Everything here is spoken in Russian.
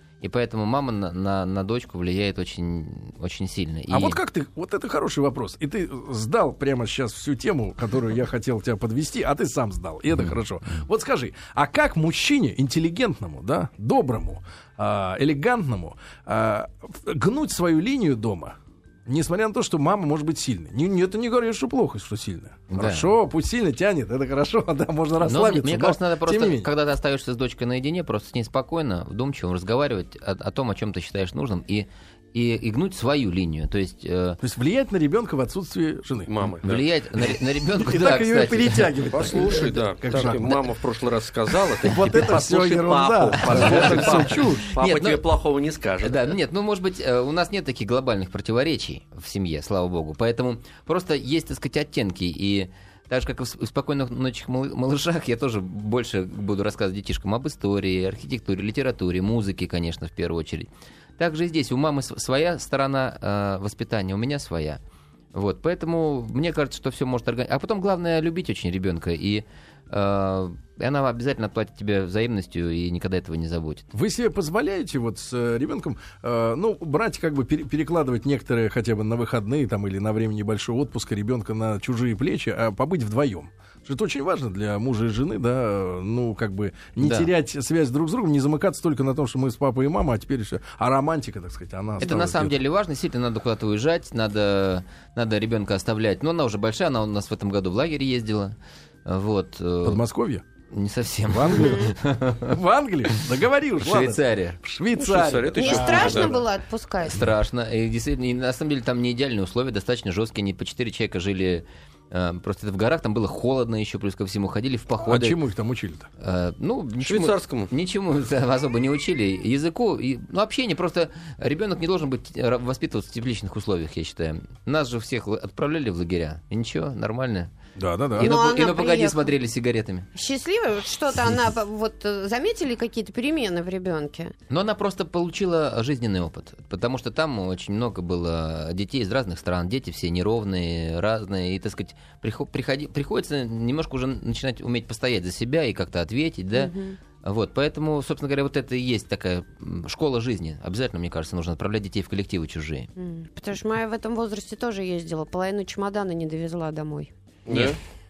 И поэтому мама на, на- на дочку влияет очень, очень сильно. А И- вот как ты, вот это хороший вопрос. И ты сдал прямо сейчас всю тему, которую я хотел тебя подвести, а ты сам сдал. И это хорошо. Вот скажи, а как мужчине интеллигентному, да, доброму, а, элегантному а, в- гнуть свою линию дома? Несмотря на то, что мама может быть сильной. Не, не- это не говорит, что плохо, что сильная. Да. Хорошо, пусть сильно тянет, это хорошо, да, можно Но мне, расслабиться. мне но кажется, надо тем не просто, менее. когда ты остаешься с дочкой наедине, просто с ней спокойно, вдумчиво разговаривать о, о том, о чем ты считаешь нужным, и, и, и гнуть свою линию. То есть э, То есть влиять на ребенка в отсутствии жены. Мамы. да. влиять на, ре- на ребенка. И да, так ее и кстати. перетягивать. Послушай, да, как же. тебе мама в прошлый раз сказала, ты Вот теперь это всё послушай ерунда. папу, послушай Это всё папу. чушь. Папа Нет, ну- тебе плохого не скажет. Да, ну нет, ну может быть, э, у нас нет таких глобальных противоречий в семье, слава богу. Поэтому просто есть, так сказать, оттенки. И так же, как и в с- в «Спокойных ночах, мал- малышах», я тоже больше буду рассказывать детишкам об истории, архитектуре, литературе, музыке, конечно, в первую очередь. Также и здесь. У мамы св- своя сторона э, воспитания, у меня своя. Вот, поэтому мне кажется, что все может организовать. А потом главное любить очень ребенка, и, э, и она обязательно отплатит тебе взаимностью и никогда этого не забудет. Вы себе позволяете вот с э, ребенком, э, ну, брать, как бы пере- перекладывать некоторые хотя бы на выходные там или на время небольшого отпуска ребенка на чужие плечи, а побыть вдвоем. Потому что Это очень важно для мужа и жены, да, э, ну, как бы не Да. терять связь друг с другом, не замыкаться только на том, что мы с папой и мамой, а теперь все. А романтика, так сказать, она Это на осталась самом где-то. деле важно, действительно надо куда-то уезжать, надо, надо ребенка оставлять. Но она уже большая, она у нас в этом году в лагерь ездила. Вот. э, Подмосковье? Не совсем. В Англию? В Англию? Договори уж, ладно. Швейцария. В Швейцария, Швейцарии. Ну, это Не еще хуже, страшно да. было отпускать? Страшно. И действительно, и на самом деле там не идеальные условия, достаточно жесткие. Они по четыре человека жили э, просто это в горах, там было холодно еще, плюс ко всему ходили в А походы. чему их там учили-то? Э, ну, ничему- Швейцарскому. Ничему особо не учили. Языку, и, ну, общение. Просто ребенок не должен быть э, воспитываться в тепличных условиях, я считаю. Нас же всех л- отправляли в лагеря. И ничего, нормально. Да, да, да. И, Ну, ну, она и ну, погоди, приехала. смотрели сигаретами. Счастливая? Вот Что-то она... Вот э, заметили какие-то перемены в ребенке? Но она просто получила жизненный опыт, потому что там очень много было детей из разных стран, дети все неровные, разные, и, так сказать, прихо- приходи- приходится немножко уже начинать уметь постоять за себя и как-то ответить, да. Вот, поэтому, собственно говоря, вот это и есть такая м, школа жизни. Обязательно, мне кажется, нужно отправлять детей в коллективы чужие. М, Потому что моя в этом возрасте тоже ездила. Половину чемодана не довезла домой. Нет.